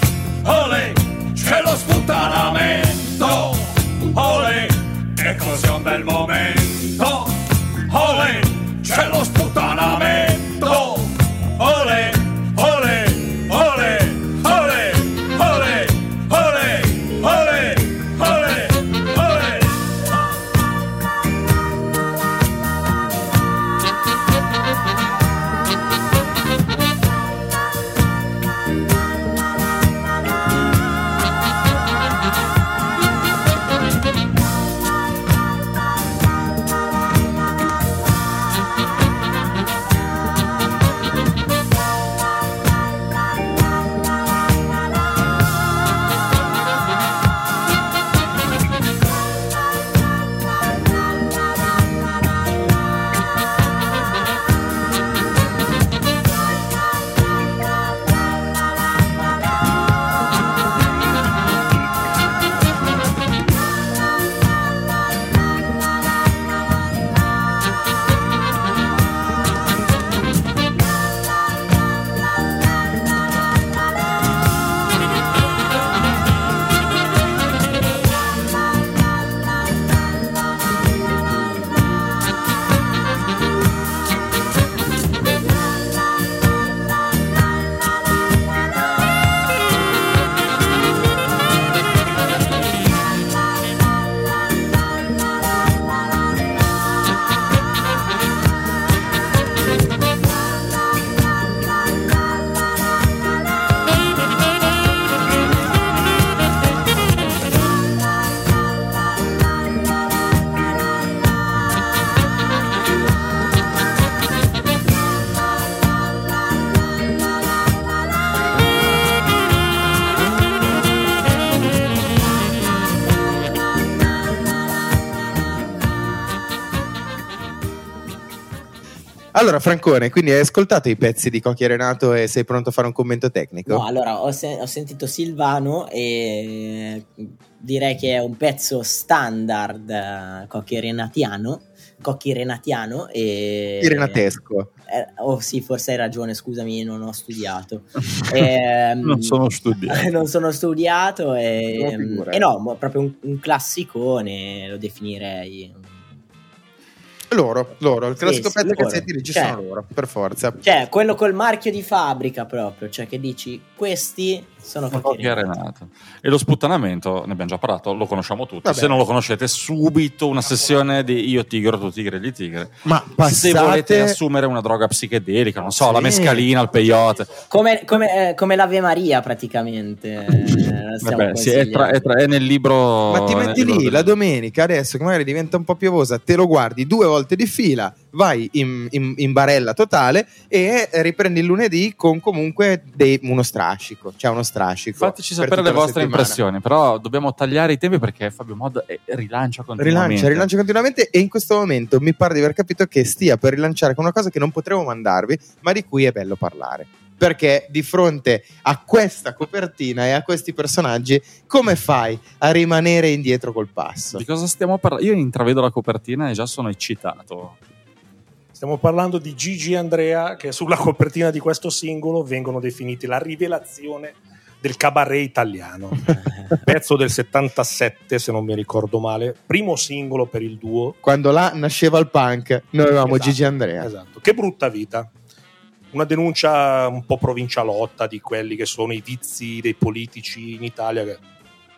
olè, c'è lo sputtanamento, olè. Explosión del momento, joven, se los putanamente. Allora, Francone, quindi hai ascoltato i pezzi di Cocchi e Renato e sei pronto a fare un commento tecnico? No, allora ho, se- ho sentito Silvano e direi che è un pezzo standard eh, cocchi renatiano. Cocchi renatiano e. Irenatesco. Eh, oh sì, forse hai ragione, scusami, non ho studiato. Ehm, Non sono studiato. non sono studiato e, e no, proprio un, un classicone lo definirei. Loro, loro, il classico sì, pezzo che senti lì ci Cioè- sono loro, per forza. Cioè, quello col marchio di fabbrica proprio, cioè che dici questi sono e renati. Renato. E lo sputtanamento, ne abbiamo già parlato, lo conosciamo tutti. Vabbè. Se non lo conoscete, subito una sessione di Io Tigre, tu Tigre, gli Tigre. Ma Se passate... volete assumere una droga psichedelica, non so, la Sì. mescalina, il peyote. Come, come, eh, come l'Ave Maria praticamente. eh, la Vabbè, sì, è, tra- è tra- è nel libro. Ma ti metti lì del- la domenica adesso che magari diventa un po' piovosa, te lo guardi due volte di fila, vai in, in- in barella totale e riprendi il lunedì con comunque dei- uno strascico. Cioè uno strascico. Fateci per sapere le vostre settimana. impressioni, però dobbiamo tagliare i tempi perché Fabio Mod eh, rilancia continuamente. Rilancia, rilancia continuamente e in questo momento mi pare di aver capito che stia per rilanciare con una cosa che non potremo mandarvi, ma di cui è bello parlare. Perché di fronte a questa copertina e a questi personaggi, come fai a rimanere indietro col passo? Di cosa stiamo parlando? Io intravedo la copertina e già sono eccitato. Stiamo parlando di Gigi e Andrea che sulla copertina di questo singolo vengono definiti la rivelazione del cabaret italiano. Pezzo del 77, se non mi ricordo male, primo singolo per il duo. Quando là nasceva il punk, noi avevamo Esatto, Gigi Andrea. Esatto. Che brutta vita. Una denuncia un po' provincialotta di quelli che sono i vizi dei politici in Italia. che-